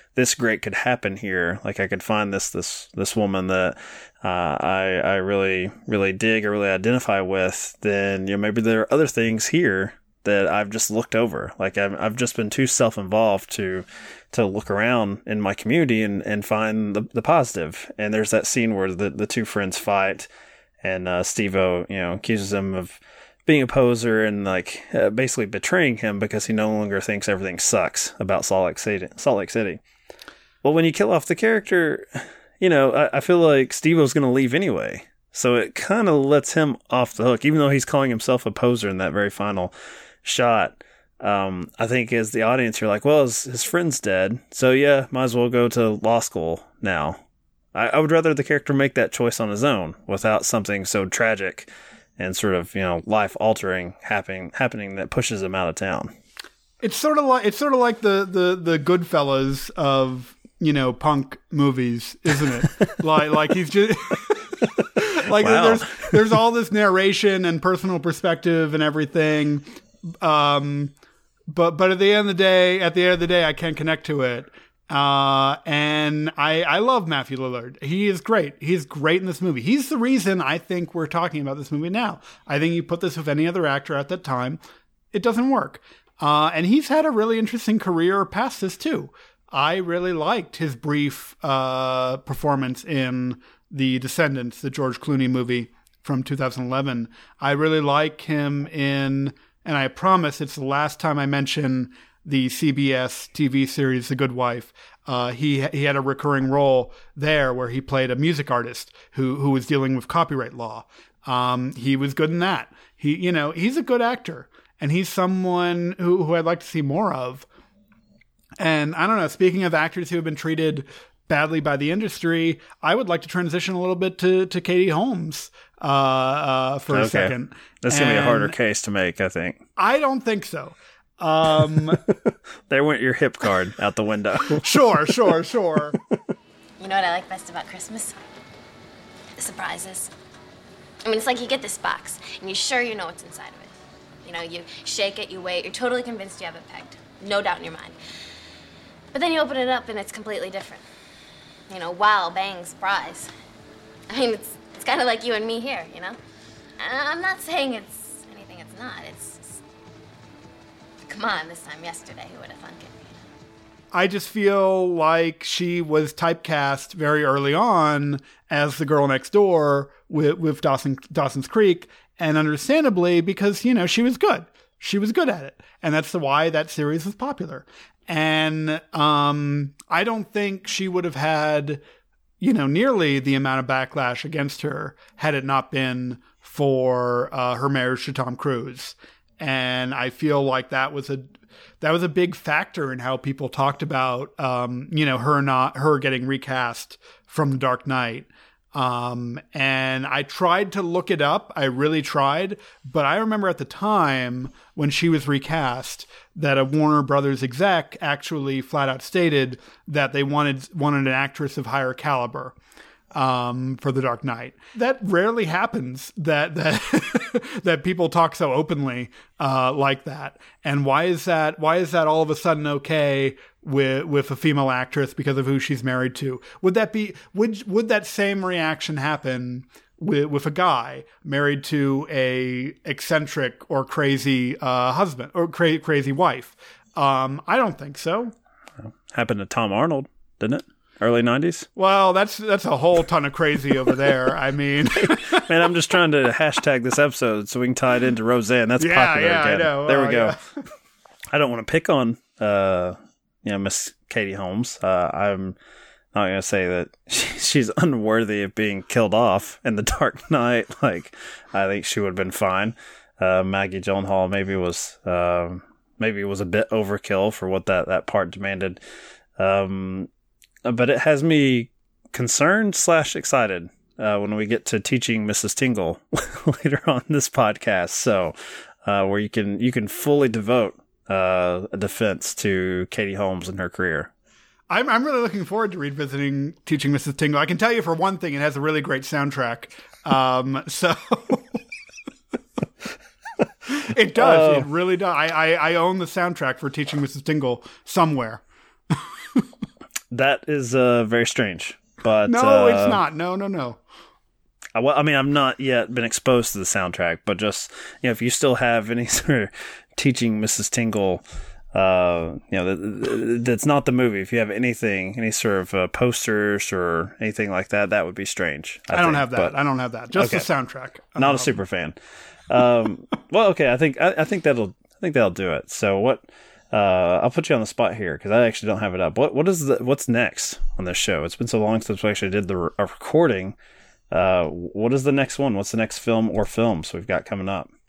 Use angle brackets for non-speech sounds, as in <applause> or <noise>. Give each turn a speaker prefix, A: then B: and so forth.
A: this great could happen here, like I could find this this this woman that uh, I I really really dig or really identify with, then you know maybe there are other things here that I've just looked over. Like I've, I've just been too self involved to to look around in my community and, and find the, the positive. And there's that scene where the, the two friends fight and uh, Stevo, you know, accuses him of being a poser and like uh, basically betraying him because he no longer thinks everything sucks about Salt Lake City. Salt Lake City. Well, when you kill off the character, you know, I, I feel like Stevo's going to leave anyway. So it kind of lets him off the hook, even though he's calling himself a poser in that very final shot. Um, I think as the audience, you're like, well, his, his friend's dead. So yeah, might as well go to law school now. I, I would rather the character make that choice on his own without something so tragic and sort of, you know, life altering happening, happening that pushes him out of town.
B: It's sort of like it's sort of like the the the Goodfellas of you know punk movies, isn't it? <laughs> like like he's just <laughs> like
A: Wow.
B: there's there's all this narration and personal perspective and everything. Um, but but at the end of the day, at the end of the day, I can't connect to it. Uh, and I I love Matthew Lillard. He is great. He's great in this movie. He's the reason I think we're talking about this movie now. I think you put this with any other actor at that time, it doesn't work. Uh, and he's had a really interesting career past this too. I really liked his brief uh, performance in The Descendants, the George Clooney movie from 2011. I really like him in, and I promise it's the last time I mention the CBS TV series The Good Wife. Uh, he he had a recurring role there where he played a music artist who who was dealing with copyright law. Um, he was good in that. He you know he's a good actor and he's someone who who I'd like to see more of. And I don't know. Speaking of actors who have been treated badly by the industry, I would like to transition a little bit to to Katie Holmes uh, uh, for a second.
A: That's going to be a harder case to make, I think.
B: I don't think so. Um, <laughs>
A: There went your hip card out the window. <laughs>
B: sure, sure, sure.
C: You know what I like best about Christmas? The surprises. I mean, it's like you get this box, and you're sure you know what's inside of it. You know, you shake it, you wait, you're totally convinced you have it pegged. No doubt in your mind. But then you open it up, and it's completely different. You know, wow, bang, surprise. I mean, it's, it's kind of like you and me here, you know? I'm not saying it's anything it's not. It's. Come on, this time yesterday, who would have thunk it?
B: I just feel like she was typecast very early on as the girl next door with, with Dawson, Dawson's Creek, and understandably because you know she was good. She was good at it, and that's why that series was popular. And um, I don't think she would have had you know nearly the amount of backlash against her had it not been for uh, her marriage to Tom Cruise. And I feel like that was a that was a big factor in how people talked about um, you know her not her getting recast from The Dark Knight. Um, and I tried to look it up. I really tried, but I remember at the time when she was recast that a Warner Brothers exec actually flat out stated that they wanted wanted an actress of higher caliber um, for The Dark Knight. That rarely happens that that <laughs> that people talk so openly uh, like that. And why is that? Why is that all of a sudden okay with with a female actress because of who she's married to? Would that be would would that same reaction happen? With, with a guy married to a eccentric or crazy uh, husband or cra- crazy wife, um, I don't think so.
A: Happened to Tom Arnold, didn't it? Early 90s?
B: Well, that's that's a whole ton of crazy over there. I mean, <laughs>
A: Man, I'm just trying to hashtag this episode so we can tie it into Roseanne. That's
B: Yeah,
A: popular
B: yeah, I
A: again.
B: know.
A: There we
B: Oh,
A: go.
B: yeah. <laughs>
A: I don't want to pick on, uh, you know, Miss Katie Holmes. Uh, I'm not going to say that <laughs> she, she's unworthy of being killed off in the <laughs> Dark Knight. Like, I think she would have been fine. Uh, Maggie Gyllenhaal maybe was, um, maybe was a bit overkill for what that, that part demanded. Um, but it has me concerned slash excited uh, when we get to teaching Mrs. Tingle <laughs> later on this podcast. So, uh, where you can you can fully devote uh, a defense to Katie Holmes and her career.
B: I'm I'm really looking forward to revisiting Teaching Mrs. Tingle. I can tell you for one thing, it has a really great soundtrack. Um, so <laughs> it does.
A: Oh.
B: It really does. I, I I own the soundtrack for Teaching Mrs. Tingle somewhere.
A: That is uh, very strange. But
B: No,
A: uh,
B: it's not. No, no, no.
A: I, well, I mean, I'm not yet been exposed to the soundtrack, but just you know, if you still have any <laughs> sort of teaching Mrs. Tingle uh, you know, th- th- that's not the movie. If you have anything, any sort of uh, posters or anything like that, that would be strange.
B: I, don't
A: think,
B: have that.
A: but-
B: I don't have that. Just
A: Okay.
B: the soundtrack.
A: not
B: Um,
A: a super fan. Um, <laughs> well, okay, I think I, I think that'll I think that'll do it. So what? Uh, I'll put you on the spot here because I actually don't have it up. What what is the what's next on this show? It's been so long since we actually did the re- a recording. Uh, what is the next one? What's the next film or films we've got coming up?